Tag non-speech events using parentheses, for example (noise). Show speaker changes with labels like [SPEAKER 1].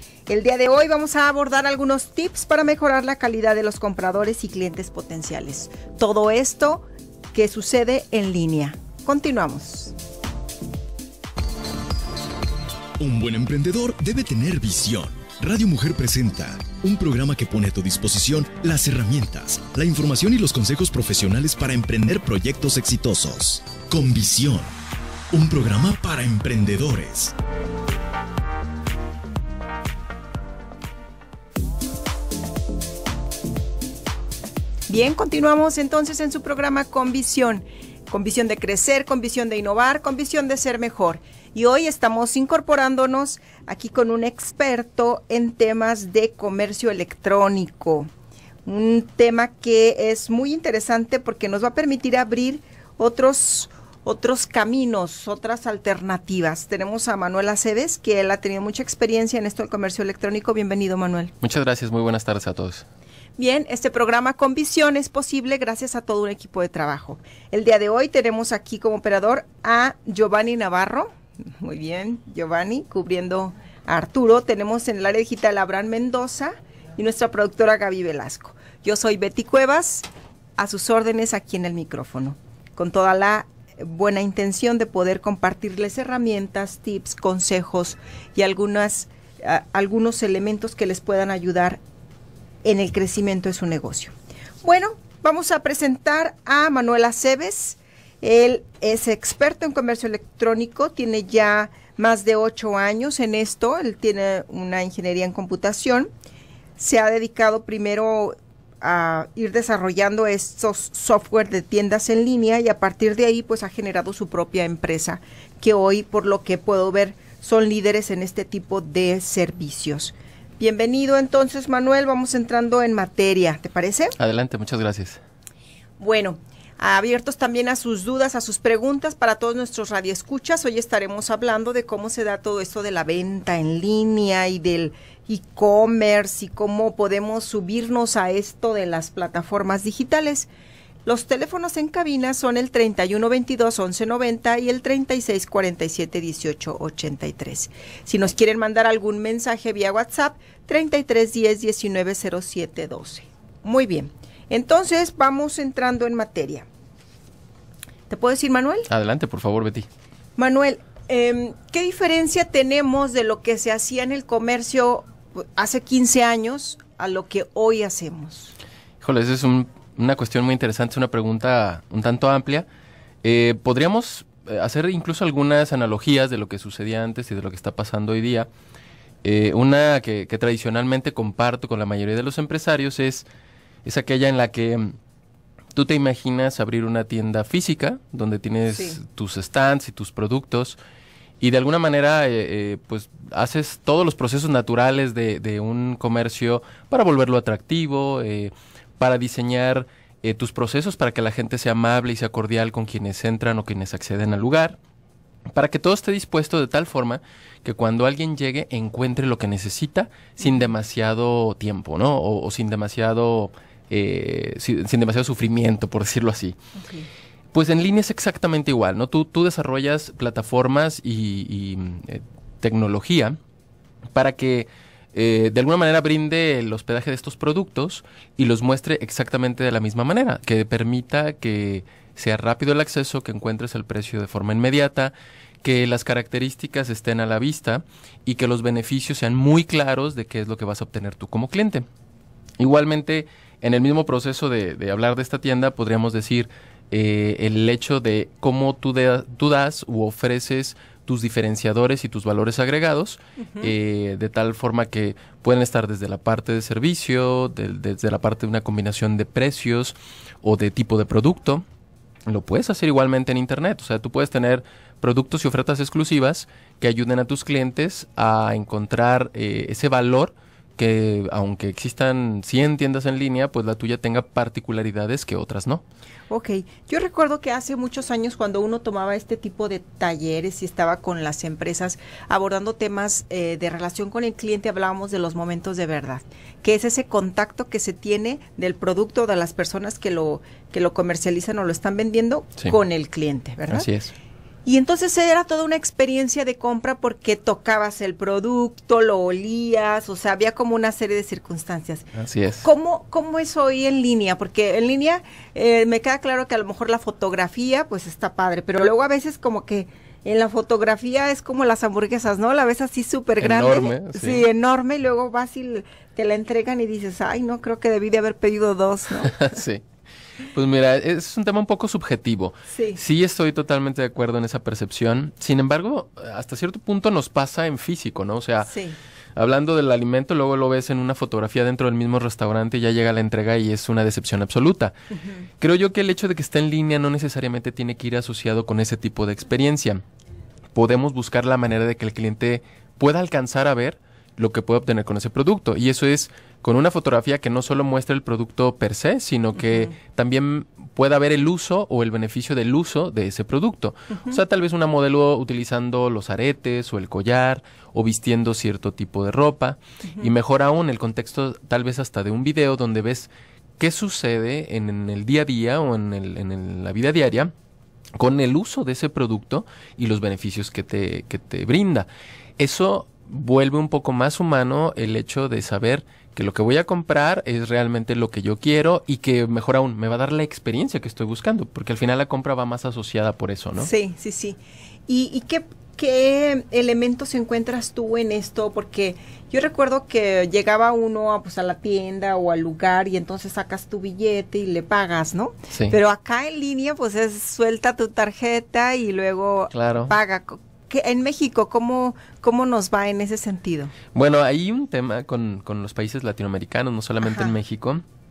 [SPEAKER 1] El día de hoy vamos a abordar algunos tips para mejorar la calidad de los compradores y clientes potenciales. Todo esto que sucede en línea. Continuamos.
[SPEAKER 2] Un buen emprendedor debe tener visión. Radio Mujer presenta un programa que pone a tu disposición las herramientas, la información y los consejos profesionales para emprender proyectos exitosos. Con visión. Un programa para emprendedores.
[SPEAKER 1] Bien, continuamos entonces en su programa Con Visión. Con visión de crecer, con visión de innovar, con visión de ser mejor. Y hoy estamos incorporándonos aquí con un experto en temas de comercio electrónico. Un tema que es muy interesante porque nos va a permitir abrir otros otros caminos, otras alternativas. Tenemos a Manuel Aceves, que él ha tenido mucha experiencia en esto del comercio electrónico. Bienvenido, Manuel.
[SPEAKER 3] Muchas gracias, muy buenas tardes a todos.
[SPEAKER 1] Bien, este programa con visión es posible gracias a todo un equipo de trabajo. El día de hoy tenemos aquí como operador a Giovanni Navarro. Muy bien, Giovanni, cubriendo a Arturo. Tenemos en el área digital a Abraham Mendoza y nuestra productora Gaby Velasco. Yo soy Betty Cuevas, a sus órdenes aquí en el micrófono, con toda la buena intención de poder compartirles herramientas, tips, consejos y algunas, algunos elementos que les puedan ayudar en el crecimiento de su negocio. Bueno, vamos a presentar a Manuela Aceves. Él es experto en comercio electrónico, tiene ya más de ocho años en esto, él tiene una ingeniería en computación, se ha dedicado primero a ir desarrollando estos software de tiendas en línea y a partir de ahí pues ha generado su propia empresa que hoy por lo que puedo ver son líderes en este tipo de servicios. Bienvenido entonces, Manuel. Vamos entrando en materia, ¿te parece?
[SPEAKER 3] Adelante, muchas gracias.
[SPEAKER 1] Bueno, abiertos también a sus dudas, a sus preguntas para todos nuestros radioescuchas. Hoy estaremos hablando de cómo se da todo esto de la venta en línea y del e-commerce y cómo podemos subirnos a esto de las plataformas digitales. Los teléfonos en cabina son el 3122-1190 y el 3647-1883. Si nos quieren mandar algún mensaje vía WhatsApp, 3310-190712. Muy bien, entonces vamos entrando en materia. ¿Te puedo decir, Manuel?
[SPEAKER 3] Adelante, por favor, Betty.
[SPEAKER 1] Manuel, eh, ¿qué diferencia tenemos de lo que se hacía en el comercio hace 15 años a lo que hoy hacemos?
[SPEAKER 3] Híjole, esa es una cuestión muy interesante, es una pregunta un tanto amplia. Eh, podríamos eh, hacer incluso algunas analogías de lo que sucedía antes y de lo que está pasando hoy día. Eh, una que, tradicionalmente comparto con la mayoría de los empresarios es, es aquella en la que mm, tú te imaginas abrir una tienda física donde tienes tus stands y tus productos y de alguna manera pues haces todos los procesos naturales de, de un comercio para volverlo atractivo, para diseñar eh, tus procesos para que la gente sea amable y sea cordial con quienes entran o quienes acceden al lugar, para que todo esté dispuesto de tal forma que cuando alguien llegue encuentre lo que necesita sin demasiado tiempo, ¿no? O, sin demasiado eh, sin, demasiado sufrimiento, por decirlo así. Pues en línea es exactamente igual, ¿no? Tú, tú desarrollas plataformas y, eh, tecnología para que eh, de alguna manera brinde el hospedaje de estos productos y los muestre exactamente de la misma manera, que permita que sea rápido el acceso, que encuentres el precio de forma inmediata, que las características estén a la vista y que los beneficios sean muy claros de qué es lo que vas a obtener tú como cliente. Igualmente, en el mismo proceso de, hablar de esta tienda, podríamos decir eh, el hecho de cómo tú, tú das u ofreces tus diferenciadores y tus valores agregados, eh, de tal forma que pueden estar desde la parte de servicio, desde la parte de una combinación de precios o de tipo de producto. Lo puedes hacer igualmente en Internet, o sea, tú puedes tener productos y ofertas exclusivas que ayuden a tus clientes a encontrar eh, ese valor que aunque existan 100 tiendas en línea, pues la tuya tenga particularidades que otras no.
[SPEAKER 1] Ok, yo recuerdo que hace muchos años cuando uno tomaba este tipo de talleres y estaba con las empresas abordando temas eh, de relación con el cliente, hablábamos de los momentos de verdad, que es ese contacto que se tiene del producto de las personas que lo, que lo comercializan o lo están vendiendo con el cliente, ¿verdad?
[SPEAKER 3] Así es.
[SPEAKER 1] Y entonces era toda una experiencia de compra porque tocabas el producto, lo olías, o sea, había como una serie de circunstancias.
[SPEAKER 3] Así es.
[SPEAKER 1] ¿Cómo, cómo es hoy en línea? Porque en línea eh, me queda claro que a lo mejor la fotografía pues está padre, pero luego a veces como que en la fotografía es como las hamburguesas, ¿no? La ves así súper grande.
[SPEAKER 3] Enorme,
[SPEAKER 1] sí.
[SPEAKER 3] sí.
[SPEAKER 1] enorme, y luego vas y te la entregan y dices, ay, no, creo que debí de haber pedido dos, ¿no? (laughs)
[SPEAKER 3] sí. Pues mira, es un tema un poco subjetivo.
[SPEAKER 1] Sí.
[SPEAKER 3] Sí estoy totalmente de acuerdo en esa percepción. Sin embargo, hasta cierto punto nos pasa en físico, ¿no? O sea,
[SPEAKER 1] Sí.
[SPEAKER 3] hablando del alimento, luego lo ves en una fotografía dentro del mismo restaurante y ya llega la entrega y es una decepción absoluta. Creo yo que el hecho de que esté en línea no necesariamente tiene que ir asociado con ese tipo de experiencia. Podemos buscar la manera de que el cliente pueda alcanzar a ver lo que puede obtener con ese producto. Y eso es con una fotografía que no solo muestra el producto per se, sino que también pueda ver el uso o el beneficio del uso de ese producto. O sea, tal vez una modelo utilizando los aretes o el collar o vistiendo cierto tipo de ropa. Y mejor aún, el contexto tal vez hasta de un video donde ves qué sucede en, en el día a día o en, el- en el- la vida diaria con el uso de ese producto y los beneficios que te, que te brinda. Eso vuelve un poco más humano el hecho de saber que lo que voy a comprar es realmente lo que yo quiero y que mejor aún me va a dar la experiencia que estoy buscando, porque al final la compra va más asociada por eso, ¿no?
[SPEAKER 1] Sí, sí, sí. ¿Y, y qué, qué elementos encuentras tú en esto? Porque yo recuerdo que llegaba uno a, pues, a la tienda o al lugar y entonces sacas tu billete y le pagas, ¿no?
[SPEAKER 3] Sí.
[SPEAKER 1] Pero acá en línea, pues es suelta tu tarjeta y luego
[SPEAKER 3] Claro.
[SPEAKER 1] paga. ¿Qué- en México, ¿cómo, ¿cómo nos va en ese sentido?
[SPEAKER 3] Bueno, hay un tema con, con los países latinoamericanos, no solamente
[SPEAKER 1] Ajá.
[SPEAKER 3] en México,